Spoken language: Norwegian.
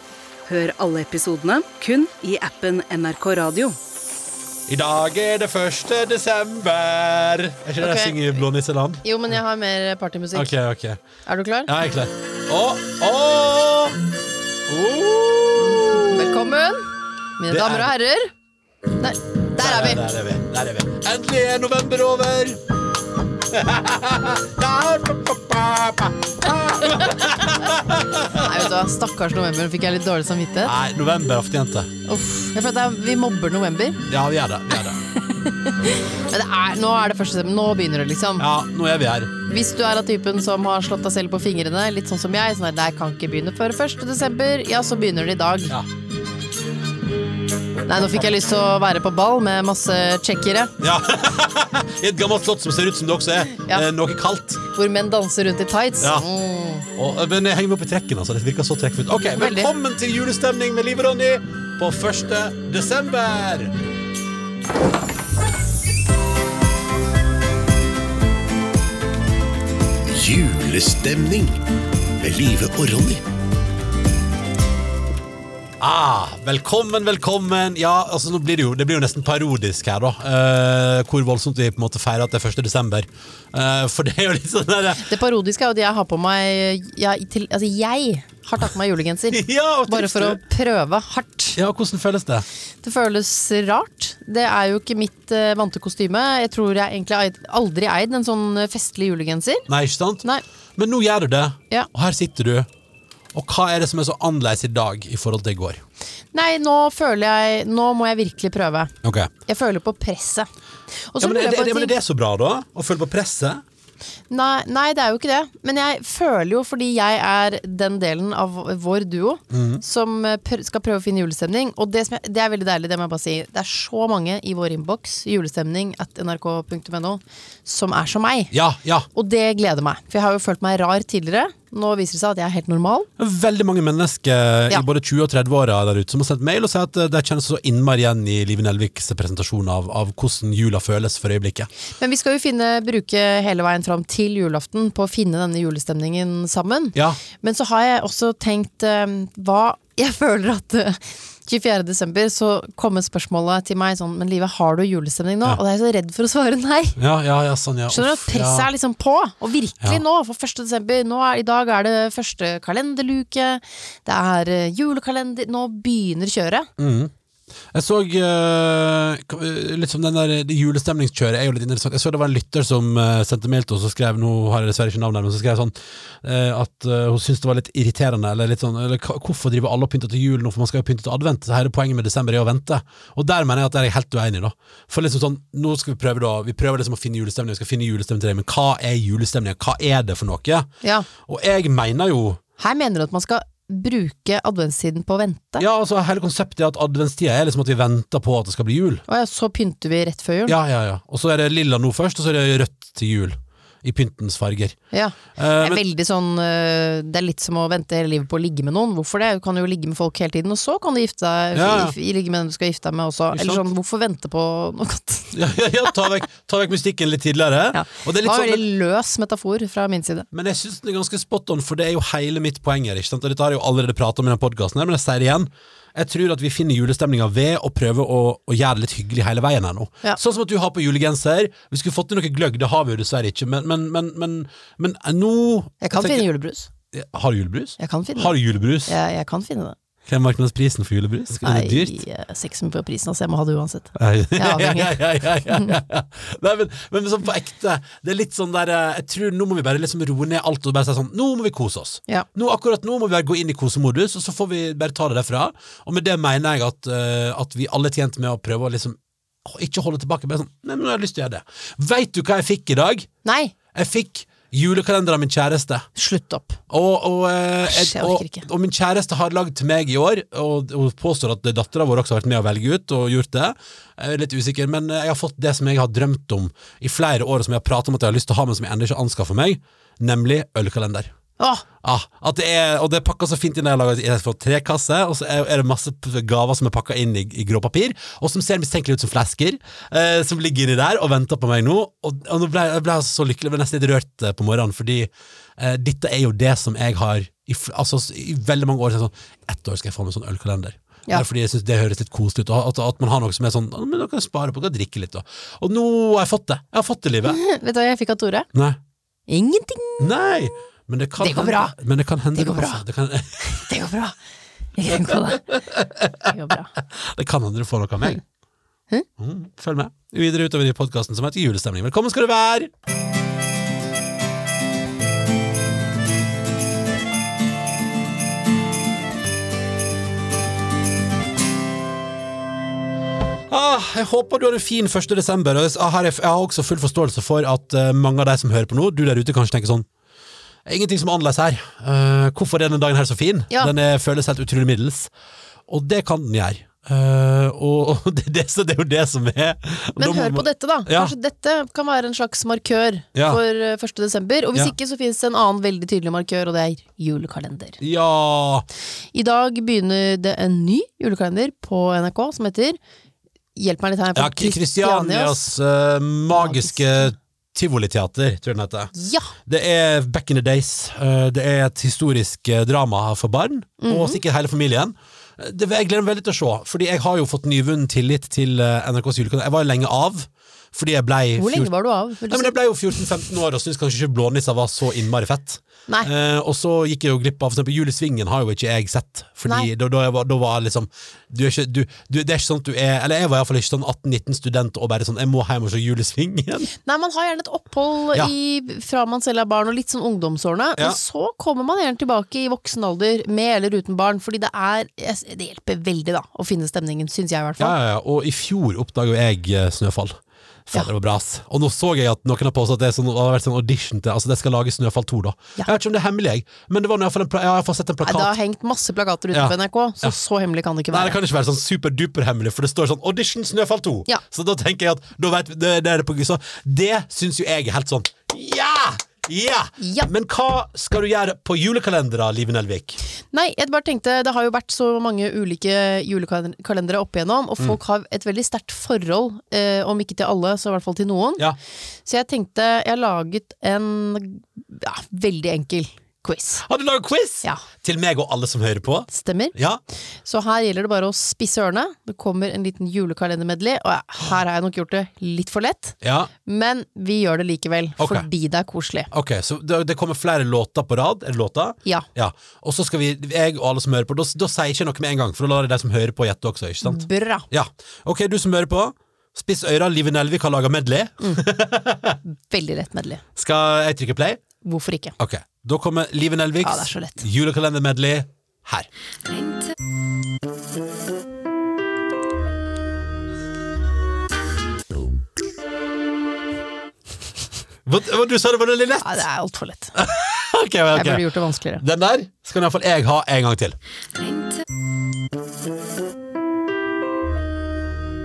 Hør alle episodene kun i appen NRK Radio. I dag er det 1. desember. Er ikke det Ok. det synger i Blå nisseland? Jo, men jeg har mer partymusikk. Ok, ok. Er du klar? Ja, jeg er klar. Å, å! Oh! Velkommen, mine Det damer er- og herrer. Der, der er vi. Der er vi. Der er vi. Endelig er november over. Nei, vet du hva, Stakkars november, nå fikk jeg litt dårlig samvittighet. Nei, november er fortjente. Uff, jeg føler at jeg, Vi mobber november. Ja, vi er det. Vi er det. Men det er, nå er det første september. Nå begynner det, liksom. Ja, nå er vi her. Hvis du er av typen som har slått deg selv på fingrene, litt sånn som jeg, sånn at jeg kan ikke begynne før 1. desember, ja, så begynner det i dag. Ja. Nei, nå fikk jeg lyst til å være på ball med masse tsjekkere, ja. I et gammelt slott som ser ut som det også er. Ja. Eh, Noe kaldt. hvor menn danser rundt i tights. Ja. Mm. Og, eh, men jeg henger meg opp i trekken, altså. Det virker så trekkfullt. Ok, Veldig. Velkommen til julestemning med Liv og Ronny på 1. desember. Julestemning med Live og Ronny. Ah, velkommen, velkommen. Ja, altså nå blir det jo, det blir jo nesten parodisk her, da. Eh, hvor voldsomt vi på en måte feirer at det er 1. desember. Eh, for det er jo litt sånn der Det parodiske er jo at jeg har på meg jeg, til, Altså, jeg har tatt på meg julegenser. Ja, og Bare trivs for å du? prøve hardt. Ja, hvordan føles det? Det føles rart. Det er jo ikke mitt eh, vante kostyme. Jeg tror jeg egentlig har eid- aldri eid en sånn festlig julegenser. Nei, ikke sant? Nei. Men nå gjør du det, Ja. og her sitter du. Og hva er det som er så annerledes i dag i forhold til i går? Nei, nå føler jeg Nå må jeg virkelig prøve. Ok. Jeg føler på presset. Og Ja, så men, lurer er jeg det, på det, en men er ting. det så bra, da? Å føle på presset? Nei, nei, det er jo ikke det. Men jeg føler jo, fordi jeg er den delen av vår duo Mhm. som eh, pr skal prøve å finne julestemning. Og det, som jeg, det er veldig deilig, det må jeg bare si. Det er så mange i vår innboks, julestemning at nrk.no, som er som meg. Ja, ja. Og det gleder meg. For jeg har jo følt meg rar tidligere. Nå viser det seg at jeg er helt normal. Det er Veldig mange mennesker i Ja. både 20- og 30-åra der ute som har sendt mail og sier at eh, de kjenner seg så innmari igjen i Live Nelviks presentasjon av, av hvordan jula føles for øyeblikket. Men vi skal jo finne, bruke hele veien fram til julaften på å finne denne julestemningen sammen. Ja. Men så har jeg også tenkt eh, hva Jeg føler at eh, 24. desember så kommer spørsmålet til meg sånn Men Live, har du julestemning nå? Ja. Og da er jeg så redd for å svare nei. Ja, ja, ja, sånn, ja. Skjønner du at Uff, presset ja. er liksom på? Og virkelig Ja. nå, for 1. desember. Nå er, I dag er det første kalenderluke. Det er eh, julekalender. Nå begynner kjøret. Mm. Jeg så eh, k- eh, litt som den der det julestemningskjøret er jo litt interessant. Jeg så det var en lytter som eh, sendte mail til oss og skrev nå har jeg dessverre ikke navnet, her, men så skrev sånn eh, at eh, hun syntes det var litt irriterende. Eller litt sånn, eller, hva- hvorfor driver alle og pynter til jul nå, for man skal jo pynte til advent? Så Hele poenget med desember er å vente. Og der mener jeg at der er jeg helt uenig, da. For liksom sånn, nå skal vi prøve da, vi prøver liksom å finne julestemning, vi skal finne julestemning til deg, men hva er julestemning? Hva er det for noe? Ja. Og jeg mener jo Her mener du at man skal bruke adventstiden på å vente. Ja, altså hele konseptet er at adventstida er liksom at vi venter på at det skal bli jul. Og ja, så pynter vi rett før jul. Ja, ja, ja. Og så er det lilla nå først, og så er det rødt til jul. I pyntens farger. Ja. Eh, Det er men, veldig sånn øh, Det er litt som å vente hele livet på å ligge med noen. Hvorfor det? Du kan jo ligge med folk hele tiden, og så kan du gifte deg Ja, ja. i- i- ligge med den du skal gifte deg med også. Ikke Eller sant? sånn, hvorfor vente på noe godt? ja, ja, ja, ta vekk, ta vekk mystikken litt tidligere. Ja. Og det Det er litt var sånn, en men, veldig løs metafor fra min side. men jeg syns den er ganske spot on, for det er jo hele mitt poeng her. Ikke sant? Og dette har jeg jo allerede prata om i denne podkasten, men jeg sier det igjen. Jeg tror at vi finner julestemninga ved å prøve å, å gjøre det litt hyggelig hele veien her nå. Ja. Sånn som at du har på julegenser. Vi skulle fått til noe gløgg, det har vi jo dessverre ikke, men, men, men, men, men eh, nå Jeg kan tenker- finne julebrus. Har du julebrus? Jeg kan finne det. Har du julebrus? Jeg, jeg kan finne det. Hvem markedsfører prisen for julebrus? Er det dyrt? Nei, eh, seks på prisen, altså. Jeg må ha det uansett. Nei. ja, Ja, avhengig. Mm. ja, ja, ja, ja, ja. Nei, men, men sånn på ekte Det er litt sånn der eh, Jeg tror nå må vi bare liksom roe ned alt og bare si sånn Nå må vi kose oss Ja. nå, Akkurat nå må vi bare gå inn i kosemodus Og så får vi bare ta det derfra Og med det mener jeg at, eh, at vi alle er tjent med å prøve å liksom Ikke holde tilbake Bare sånn Nei, men nå har jeg lyst til å gjøre det Vet du hva jeg fikk i dag? Nei, Jeg fikk julekalender av min kjæreste slutt opp. og, og, eh, Æsj, jeg et- og, orker ikke. og min kjæreste har lagd til meg i år, og hun påstår at dattera vår også har vært med å velge ut og gjort det. Jeg er litt usikker, men eh, jeg har fått det som jeg har drømt om i flere år, og som jeg har pratet om at jeg har lyst til å ha, men som jeg ennå ikke har anskaffa meg, nemlig ølkalender. Åh, Ah, at det er, og det er pakka så fint inn. Jeg har laget- jeg har fått tre kasser, og så er, er det masse p- gaver som er pakka inn i, i grå papir, og som ser mistenkelig ut som flasker, eh, som ligger inni der og venter på meg nå. Og, altså og nå ble jeg, jeg ble så lykkelig, jeg ble nesten litt rørt eh, på morgenen, fordi eh, dette er jo det som jeg har i, fl- altså, s- i veldig mange år. Så er det sånn, ett år skal jeg få meg sånn ølkalender. Ja. Det er fordi jeg synes det høres litt koselig ut. og At, at man har noe som er sånn «Å, men da kan jeg spare på, kan jeg drikke litt. Da. Og nå har jeg fått det! Jeg har fått det, livet. Vet du hva jeg fikk av Tore? Nei. Ingenting! Nei. Men det kan Det går hende- bra. Men det kan hende Det går passer. bra. Det kan, Det går bra. Jeg kan gå, da. Det går bra. Det kan hende du får noe av meg. Hæ? Mm, følg med videre utover i podkasten som heter Julestemning. Velkommen skal du være! Ah, jeg håper du har en fin 1. desember. og jeg- Ah, her er, jeg har også full forståelse for at eh, mange av de som hører på nå, du der ute, kanskje tenker sånn Ingenting som er annerledes her. Eh, hvorfor er denne dagen her så fin? Ja. Den er, føles helt utrolig middels. Og det kan den gjøre. Eh, og og det, det, så det er jo det som er Men hør på dette, da. Ja. Kanskje dette kan være en slags markør Ja. for eh, 1. desember. Og hvis Ja. ikke, så finnes det en annen veldig tydelig markør, og det er julekalender. Ja! I dag begynner det en ny julekalender på NRK som heter Hjelp meg litt her. ja for Kristianias eh, magiske Magiske. tivoliteater, tror jeg den heter. Ja! Det er Back in the Days. Eh, Det er et historisk eh, drama for barn, Mhm. og sikkert hele familien. Eh, Det, jeg gleder meg veldig til å se, Fordi jeg har jo fått nyvunnen tillit til eh, NRKs julekalender. Jeg var jo lenge av, fordi jeg blei Hvor lenge 14 var du av? vil du Nei, men si? jeg ble jo 14-15 år og syntes kanskje ikke Blånissa var så innmari fett. Nei. Eh, og så gikk jeg jo glipp av for eksempel Julesvingen har jo ikke jeg sett. Fordi Nei. da, da, jeg var, da var jeg liksom du er ikke, du, du, Det er ikke sånn at du er Eller jeg var iallfall ikke sånn 18-19 student og bare sånn Jeg må hjem og se Julesvingen. Nei, man har gjerne et opphold Ja. i, fra man selv er barn og litt sånn ungdomsårene, Ja. men så kommer man gjerne tilbake i voksen alder, med eller uten barn, fordi det er jeg- Det hjelper veldig, da, å finne stemningen, syns jeg i hvert Ja, fall. ja, ja. Og i fjor oppdaga jeg eh, Snøfall. Fader, det var bra, ass. Og nå så jeg at noen har påstått at det, er sånn, det har vært sånn audition til Altså, det skal lage Snøfall 2, da. Ja. Jeg vet ikke om det er hemmelig, jeg, men det var nå i hvert fall en pla- jeg har iallfall sett en Nei, plakat. det har hengt masse plakater ute Ja. på NRK, så så hemmelig kan det ikke Nei, det være. kan ikke være sånn superduper hemmelig, for det står sånn 'Audition Snøfall 2'. Ja. Så da tenker jeg at da vet vi, det, det er det på Så det syns jo jeg er helt sånn Ja! Ja! Ja. Men hva skal du gjøre på julekalendera, Live Nelvik? Nei, jeg bare tenkte, det har jo vært så mange ulike julekalendere opp igjennom, Mm. og folk har et veldig sterkt forhold, eh, om ikke til alle, så i hvert fall til noen. Ja. Så jeg tenkte, jeg har laget en ja, veldig enkel quiz. Har du laget quiz? Ja. Til meg og alle som hører på? Stemmer? Ja. Så her gjelder det bare å spisse ørene. Det kommer en liten julekalendermedley, og jeg- her har jeg nok gjort det litt for lett. ja. Men vi gjør det likevel, Ok. fordi det er koselig. Ok, så det, det kommer flere låter på rad. Er det låter? Ja. Ja. Og så skal vi, jeg og alle som hører på, da, da sier jeg ikke noe med en gang, for da lar jeg de som hører på, gjette også, ikke sant? Bra. Ja. Ok, du som hører på. Spiss øyra, Live Nelvik har laga medley. Mm. Veldig lett medley. Skal jeg trykke play? Hvorfor ikke? Ok, da kommer Live Ja, det er Nelviks så lett. julekalendermedley her. Hva, hva, du sa det var veldig lett? Ja, det er altfor lett. Ok, Jeg burde ok. gjort det vanskeligere. Den der skal i hvert fall jeg ha en gang til.